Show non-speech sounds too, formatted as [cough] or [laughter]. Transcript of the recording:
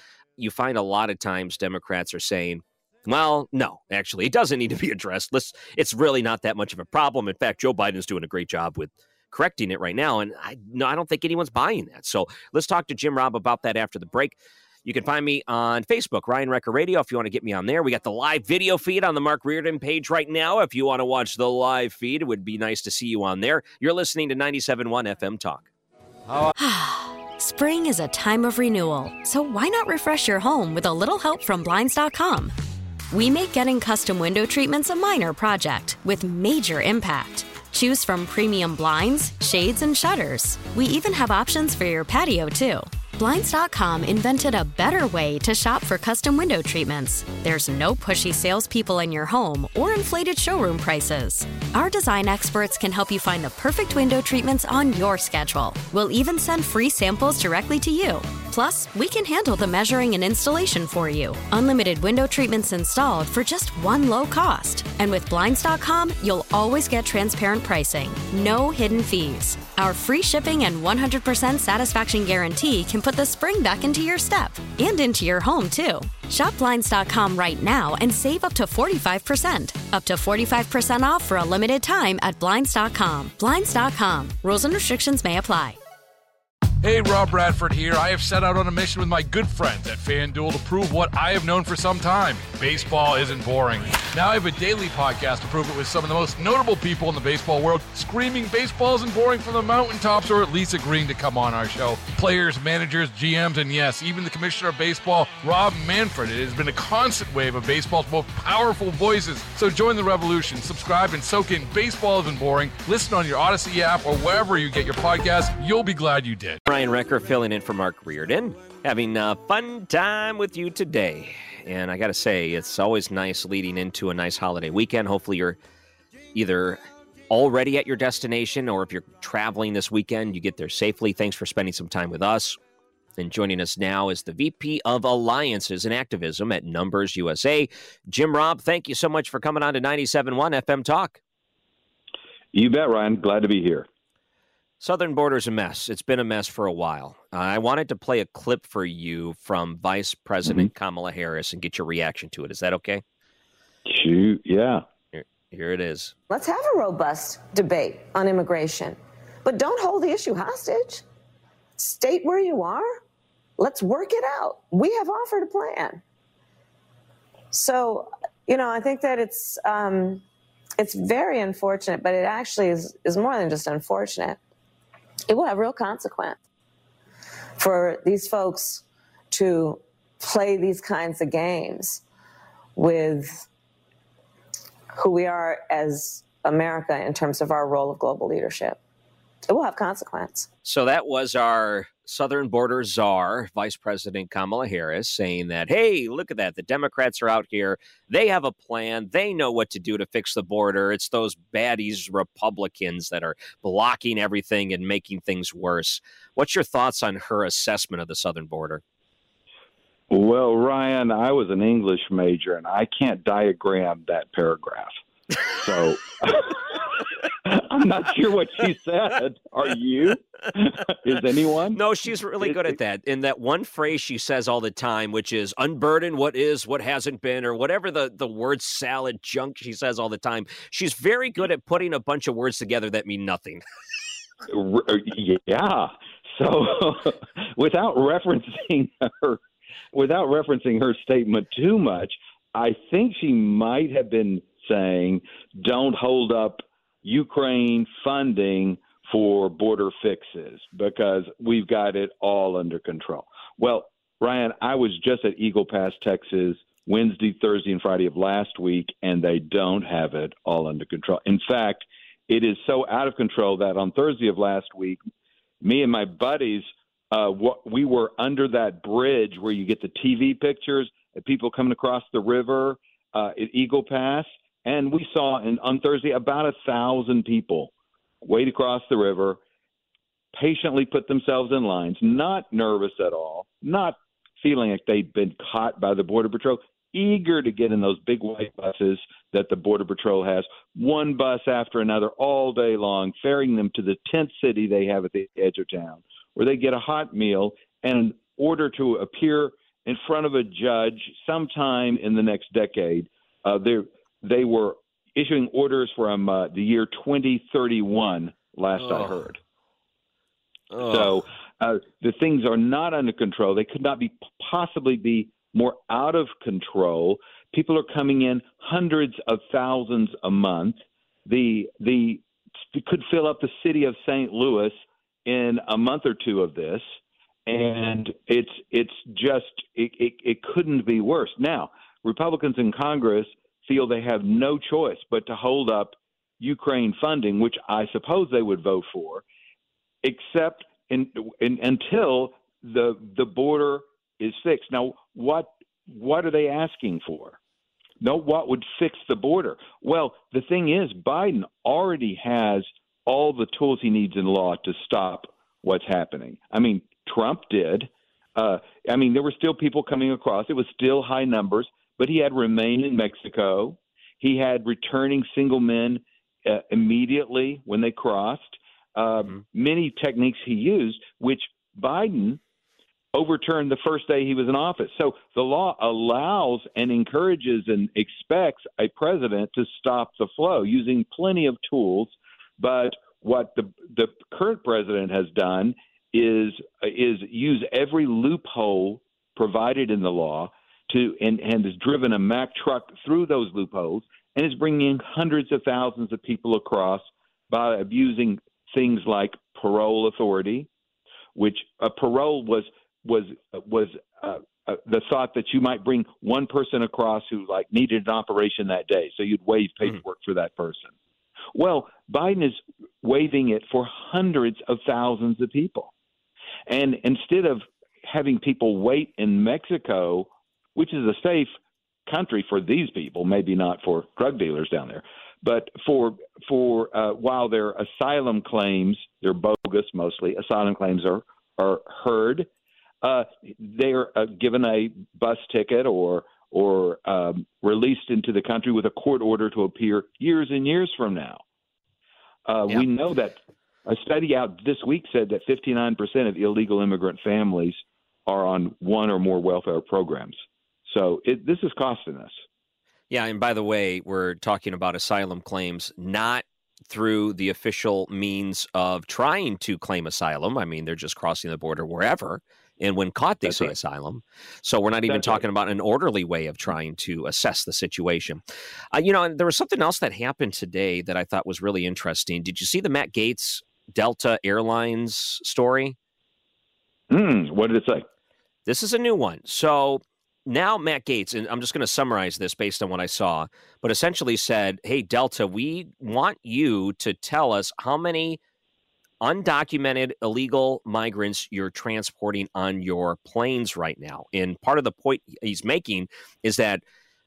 you find a lot of times Democrats are saying, well, no, actually, it doesn't need to be addressed. Let's, it's really not that much of a problem. In fact, Joe Biden's doing a great job with correcting it right now. And I, no, I don't think anyone's buying that. So let's talk to Jim Robb about that after the break. You can find me on Facebook, Ryan Wrecker Radio, if you want to get me on there. We got the live video feed on the Mark Reardon page right now. If you want to watch the live feed, it would be nice to see you on there. You're listening to 97.1 FM Talk. [sighs] [sighs] [sighs] Spring is a time of renewal, so why not refresh your home with a little help from Blinds.com? We make getting custom window treatments a minor project with major impact. Choose from premium blinds, shades, and shutters. We even have options for your patio, too. Blinds.com invented a better way to shop for custom window treatments. There's no pushy salespeople in your home or inflated showroom prices. Our design experts can help you find the perfect window treatments on your schedule. We'll even send free samples directly to you. Plus, we can handle the measuring and installation for you. Unlimited window treatments installed for just one low cost. And with Blinds.com, you'll always get transparent pricing, no hidden fees. Our free shipping and 100% satisfaction guarantee can put the spring back into your step and into your home, too. Shop Blinds.com right now and save up to 45%. Up to 45% off for a limited time at Blinds.com. Blinds.com. Rules and restrictions may apply. Hey, Rob Bradford here. I have set out on a mission with my good friends at FanDuel to prove what I have known for some time baseball isn't boring. Now I have a daily podcast to prove it with some of the most notable people in the baseball world screaming baseball isn't boring from the mountaintops or at least agreeing to come on our show. Players, managers, GMs, and yes, even the commissioner of baseball, Rob Manfred. It has been a constant wave of baseball's most powerful voices. So join the revolution. Subscribe and soak in Baseball Isn't Boring. Listen on your Audacy app or wherever you get your podcast. You'll be glad you did. Ryan Wrecker filling in for Mark Reardon, having a fun time with you today. And I got to say, it's always nice leading into a nice holiday weekend. Hopefully, you're either already at your destination or if you're traveling this weekend, you get there safely. Thanks for spending some time with us. And joining us now is the VP of Alliances and Activism at Numbers USA, Jim Robb. Thank you so much for coming on to 97.1 FM Talk. You bet, Ryan. Glad to be here. Southern border's a mess. It's been a mess for a while. Uh, I wanted to play a clip for you from Vice President Kamala Harris and get your reaction to it. Is that okay? Shoot, yeah. Here, here it is. Let's have a robust debate on immigration, but don't hold the issue hostage. State where you are. Let's work it out. We have offered a plan. So, you know, I think that it's um, it's very unfortunate, but it actually is is more than just unfortunate. It will have real consequence for these folks to play these kinds of games with who we are as America in terms of our role of global leadership. It will have consequence. So that was our Southern border czar, Vice President Kamala Harris, saying that, hey, look at that. The Democrats are out here. They have a plan. They know what to do to fix the border. It's those baddies Republicans that are blocking everything and making things worse. What's your thoughts on her assessment of the southern border? Well, Ryan, I was an English major and I can't diagram that paragraph. So [laughs] [laughs] I'm not sure what she said. Are you? Is anyone? No, she's really good at that. In that one phrase she says all the time, which is unburden what is, what hasn't been, or whatever the, the word salad junk she says all the time. She's very good at putting a bunch of words together that mean nothing. [laughs] Uh, yeah. So [laughs] without referencing her without referencing her statement too much, I think she might have been saying don't hold up Ukraine funding for border fixes because we've got it all under control. Well, Ryan, I was just at Eagle Pass, Texas Wednesday, Thursday, and Friday of last week, and they don't have it all under control. In fact, it is so out of control that on Thursday of last week, me and my buddies, uh, we were under that bridge where you get the TV pictures of people coming across the river uh, at Eagle Pass, and we saw in, on Thursday about a thousand people wade across the river, patiently put themselves in lines, not nervous at all, not feeling like they'd been caught by the Border Patrol, eager to get in those big white buses that the Border Patrol has, one bus after another all day long, ferrying them to the tent city they have at the edge of town, where they get a hot meal and an order to appear in front of a judge sometime in the next decade. Uh, they were issuing orders from uh, the year 2031, last I heard. So uh, the things are not under control. They could not be possibly be more out of control. People are coming in hundreds of thousands a month. The the could fill up the city of St. Louis in a month or two of this, and it's it's just it, it, it couldn't be worse. Now, Republicans in Congress feel they have no choice but to hold up Ukraine funding, which I suppose they would vote for, except in, in, until the the border is fixed. Now, what what are they asking for? No, what would fix the border? Well, the thing is, Biden already has all the tools he needs in law to stop what's happening. I mean, Trump did. Uh, I mean, there were still people coming across. It was still high numbers, but he had remained in Mexico. He had returning single men uh, immediately when they crossed uh, mm-hmm. many techniques he used, which Biden overturned the first day he was in office. So the law allows and encourages and expects a president to stop the flow using plenty of tools. But what the the current president has done is is use every loophole provided in the law to and, and has driven a Mack truck through those loopholes and is bringing hundreds of thousands of people across by abusing things like parole authority, which a parole was was was uh, uh, the thought that you might bring one person across who like needed an operation that day, so you'd waive hmm. paperwork mm. for that person. Well, Biden is waiving it for hundreds of thousands of people, and instead of having people wait in Mexico, which is a safe country for these people, maybe not for drug dealers down there, but for for uh, while their asylum claims, they're bogus mostly. Asylum claims are are heard. Uh, they're uh, given a bus ticket or or um, released into the country with a court order to appear years and years from now. Uh, We know that a study out this week said that 59% of illegal immigrant families are on one or more welfare programs. So it, this is costing us. Yeah, and by the way, we're talking about asylum claims not through the official means of trying to claim asylum. I mean, they're just crossing the border wherever. And when caught, they That's say right. asylum. So we're not even That's talking right. about an orderly way of trying to assess the situation. Uh, you know, and there was something else that happened today that I thought was really interesting. Did you see the Matt Gaetz Delta Airlines story? Mm, what did it say? This is a new one. So now Matt Gaetz, and I'm just going to summarize this based on what I saw, but essentially said, Hey, Delta, we want you to tell us how many undocumented illegal migrants you're transporting on your planes right now. And part of the point he's making is that